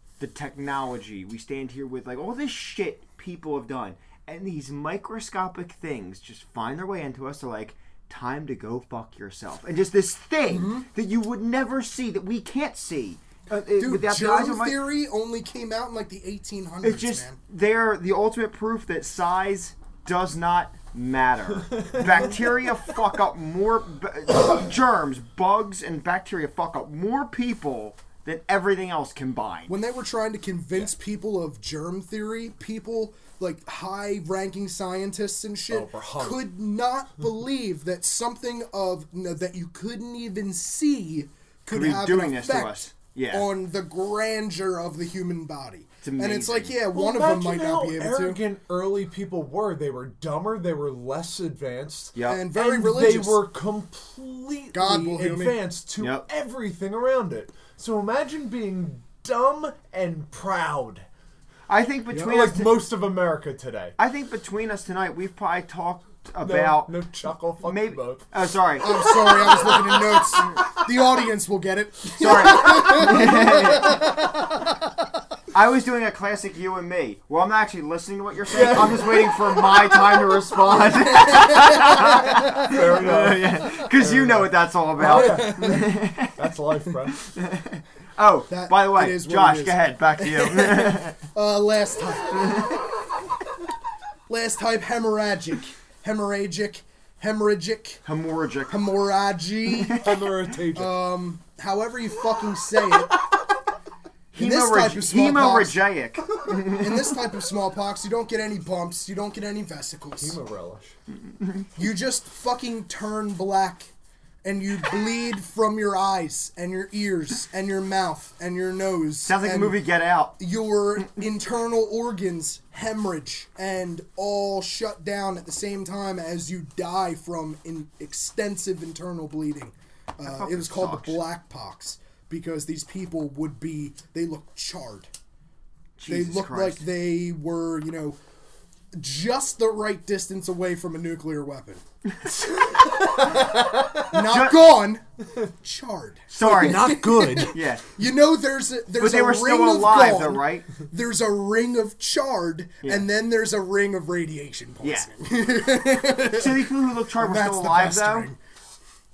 the technology. We stand here with like all this shit people have done, and these microscopic things just find their way into us. They're like, time to go fuck yourself, and just this thing Mm-hmm. that you would never see that we can't see uh, it- Dude, without the eyes germ of my. theory only came out in like the 1800s, It's just man. they're the ultimate proof that size does not matter. bacteria fuck up more b- germs, bugs, and bacteria fuck up more people than everything else combined. When they were trying to convince people of germ theory, people like high-ranking scientists and shit Oh, we're hung. could not believe that something of no, that you couldn't even see could Could be have doing an this to effect us. Yeah. on the grandeur of the human body. and it's amazing. like, yeah, Well, one of them imagine might how not be able to. arrogant early people were. They were dumber. They were less advanced. Yep. And very and religious. They were completely God will hear me. advanced to Yep. everything around it. So imagine being dumb and proud, I think between us, like t- most of America today. I think between us tonight, we've probably talked No, about no chuckle, fuck maybe. both. Oh, sorry, I'm sorry, I was looking at notes. The audience will get it. sorry. I was doing a classic you and me. Well, I'm not actually listening to what you're saying. I'm just waiting for my time to respond. Fair enough. Because you know what that's all about. That's life, bro. Oh, That- by the it way, is what it Josh, is. go ahead. Back to you. Uh, last type. last type, hemorrhagic. Hemorrhagic. hemorrhagic, Hemorrhagic. hemorrhage, Hemorrhagic. Uh, however you fucking say it. In this type of smallpox, Hemorrhagic. in this type of smallpox, you don't get any bumps, you don't get any vesicles. Hemo relish. You just fucking turn black and you bleed from your eyes and your ears and your mouth and your nose. Sounds like the and movie Get Out. Your internal organs hemorrhage and all shut down at the same time as you die from in extensive internal bleeding. Uh, it was called sucks. the black pox because these people would be, they looked charred they Jesus looked Christ. like they were, you know, just the right distance away from a nuclear weapon. Not gone, charred. Sorry, not. good. Yeah. You know, there's a, there's But they a were ring still of alive, gone, though, right? There's a ring of charred, and then there's a ring of radiation Yeah. poisoning. so these people who look charred were That's still the alive, best though? ring.